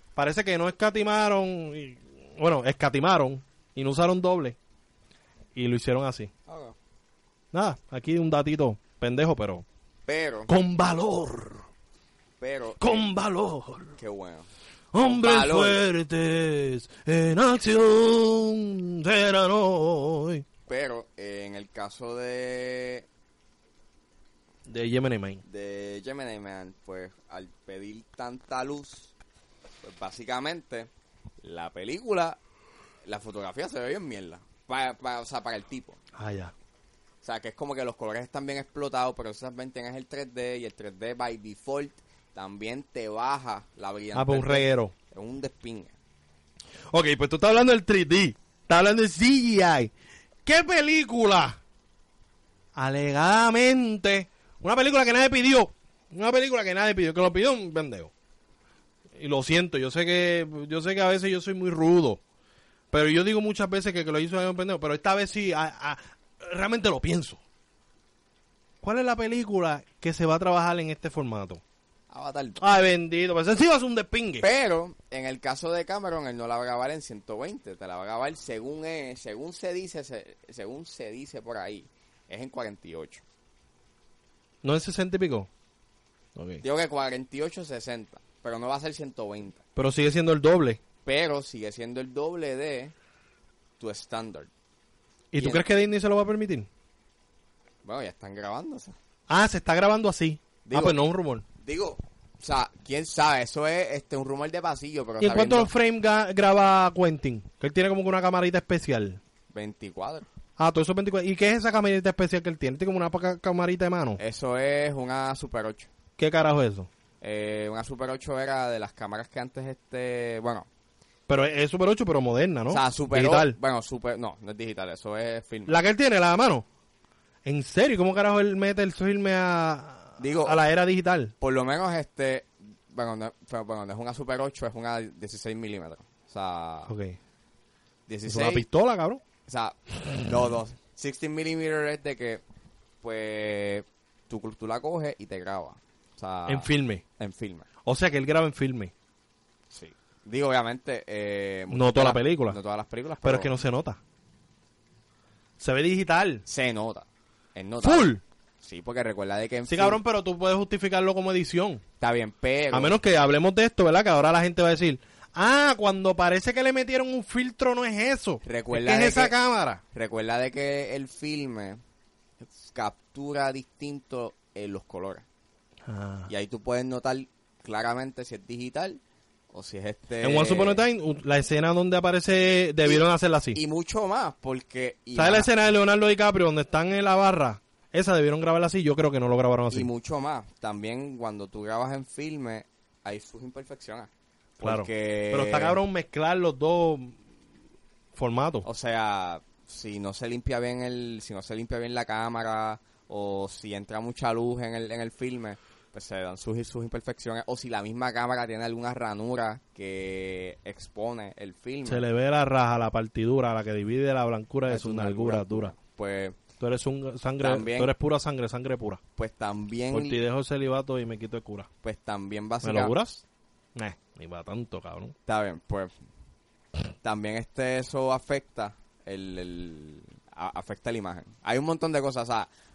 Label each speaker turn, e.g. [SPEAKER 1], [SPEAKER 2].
[SPEAKER 1] Parece que no escatimaron, y- bueno, escatimaron y no usaron doble. Y lo hicieron así. Nada, aquí un datito pendejo, pero
[SPEAKER 2] Pero
[SPEAKER 1] con valor,
[SPEAKER 2] pero
[SPEAKER 1] con valor.
[SPEAKER 2] qué bueno.
[SPEAKER 1] Hombres
[SPEAKER 2] Con valor.
[SPEAKER 1] fuertes en acción serán hoy.
[SPEAKER 2] Pero eh, en el caso de
[SPEAKER 1] De Gemini Man.
[SPEAKER 2] de Gemini Man, pues al pedir tanta luz, pues básicamente la película, la fotografía se ve bien mierda. Para, para- o sea, para el tipo.
[SPEAKER 1] Ah, ya.
[SPEAKER 2] O sea, que es como que los colores están bien explotados, pero esas tienes el 3D y el 3D by default también te baja la brillantez.
[SPEAKER 1] Ah, pues un reguero.
[SPEAKER 2] Es un despingue.
[SPEAKER 1] Ok, pues tú estás hablando del 3D. Estás hablando del CGI. ¿Qué película? Alegadamente. Una película que nadie pidió. Una película que nadie pidió. Que lo pidió un pendejo. Y lo siento, yo sé que yo sé que a veces yo soy muy rudo. Pero yo digo muchas veces que, que lo hizo un pendejo. Pero esta vez sí, a- a- realmente lo pienso. ¿Cuál es la película que se va a trabajar en este formato?
[SPEAKER 2] Avatar.
[SPEAKER 1] Ay, bendito. Pues sí va a ser un despingue.
[SPEAKER 2] Pero en el caso de Cameron, él no la va a grabar en 120, te la va a grabar según eh, según se dice, se- según se dice por ahí, es en 48.
[SPEAKER 1] ¿No es 60 y pico? Ok.
[SPEAKER 2] Digo que 48 60, pero no va a ser 120.
[SPEAKER 1] Pero sigue siendo el doble.
[SPEAKER 2] Pero sigue siendo el doble de tu estándar.
[SPEAKER 1] ¿Y tú
[SPEAKER 2] Bien.
[SPEAKER 1] crees que Disney se lo va a permitir?
[SPEAKER 2] Bueno, ya están grabándose.
[SPEAKER 1] Ah, se está grabando así.
[SPEAKER 2] Digo-
[SPEAKER 1] ah, pues no un rumor.
[SPEAKER 2] Digo, o sea, quién sabe, eso es este un rumor de pasillo, pero
[SPEAKER 1] ¿Y en
[SPEAKER 2] está viendo
[SPEAKER 1] cuántos frames ga- graba Quentin? Que él tiene como que una camarita especial.
[SPEAKER 2] 24.
[SPEAKER 1] Ah, todo eso es 24. ¿Y qué es esa camarita especial que él tiene? Tiene como una paca- camarita de mano.
[SPEAKER 2] Eso es una Super 8.
[SPEAKER 1] ¿Qué carajo es eso?
[SPEAKER 2] Eh, una Super 8 era de las cámaras que antes este... Bueno,
[SPEAKER 1] Pero es, es Super 8, pero moderna, ¿no?
[SPEAKER 2] o sea, Super
[SPEAKER 1] Digital.
[SPEAKER 2] Bueno, Super... No, no es digital, eso es film.
[SPEAKER 1] La que él tiene, la de mano. ¿En serio? ¿Cómo carajo él mete el filme a,
[SPEAKER 2] Digo-
[SPEAKER 1] a la era digital?
[SPEAKER 2] Por lo menos este... Bueno no, pero, bueno, no es una Super 8, es una 16 milímetros. O sea,
[SPEAKER 1] Ok. Es
[SPEAKER 2] 16...
[SPEAKER 1] una pistola, cabrón.
[SPEAKER 2] O sea, los dos. 16 milímetros es de que, pues, tú, tú la coges y te graba. O sea,
[SPEAKER 1] En filme.
[SPEAKER 2] En filme,
[SPEAKER 1] O sea que él graba en filme.
[SPEAKER 2] sí. Digo, obviamente. Eh,
[SPEAKER 1] No
[SPEAKER 2] muchas
[SPEAKER 1] toda
[SPEAKER 2] de
[SPEAKER 1] la película.
[SPEAKER 2] No todas las películas,
[SPEAKER 1] Pero es que no se nota. Se ve digital.
[SPEAKER 2] Se nota. Es nota.
[SPEAKER 1] Full.
[SPEAKER 2] Sí, porque recuerda de que en
[SPEAKER 1] Sí,
[SPEAKER 2] film
[SPEAKER 1] cabrón, pero tú puedes justificarlo como edición.
[SPEAKER 2] Está bien, pero.
[SPEAKER 1] A menos que hablemos de esto, ¿verdad? Que ahora la gente va a decir, ah, cuando parece que le metieron un filtro no es eso.
[SPEAKER 2] Recuerda
[SPEAKER 1] Es que
[SPEAKER 2] de
[SPEAKER 1] es esa
[SPEAKER 2] que-
[SPEAKER 1] cámara.
[SPEAKER 2] Recuerda de que el filme captura distinto eh, los colores. Y ahí tú puedes notar claramente si es digital o si es este.
[SPEAKER 1] En One Upon a Time, u- la escena donde aparece, debieron hacerla así.
[SPEAKER 2] Y mucho más, porque. y
[SPEAKER 1] ¿Sabes la
[SPEAKER 2] más-
[SPEAKER 1] escena de Leonardo DiCaprio donde están en la barra? Esa debieron grabarla así, yo creo que no lo grabaron
[SPEAKER 2] Y
[SPEAKER 1] así.
[SPEAKER 2] mucho más. También cuando tú grabas en filme, hay sus imperfecciones.
[SPEAKER 1] Claro.
[SPEAKER 2] Porque-
[SPEAKER 1] Pero está cabrón mezclar los dos formatos.
[SPEAKER 2] O sea, si no se limpia bien el, si no se limpia bien la cámara, o si entra mucha luz en el, en el filme, pues se dan sus, sus imperfecciones. O si la misma cámara tiene alguna ranura que expone el filme. pues
[SPEAKER 1] Se le ve la raja, la partidura, la que divide la blancura de
[SPEAKER 2] Es
[SPEAKER 1] sus
[SPEAKER 2] una
[SPEAKER 1] nalguras
[SPEAKER 2] nalgura.
[SPEAKER 1] duras.
[SPEAKER 2] Pues,
[SPEAKER 1] Tú eres un sangre,
[SPEAKER 2] También-
[SPEAKER 1] tú eres pura sangre, sangre pura.
[SPEAKER 2] pues también,
[SPEAKER 1] Por ti dejo el celibato y me quito de cura.
[SPEAKER 2] pues también
[SPEAKER 1] ¿Me lo
[SPEAKER 2] básicamente.
[SPEAKER 1] curas? Nah, ni va tanto, cabrón.
[SPEAKER 2] Está bien, pues también este eso afecta el, el- a- afecta la imagen. Hay un montón de cosas, o sea,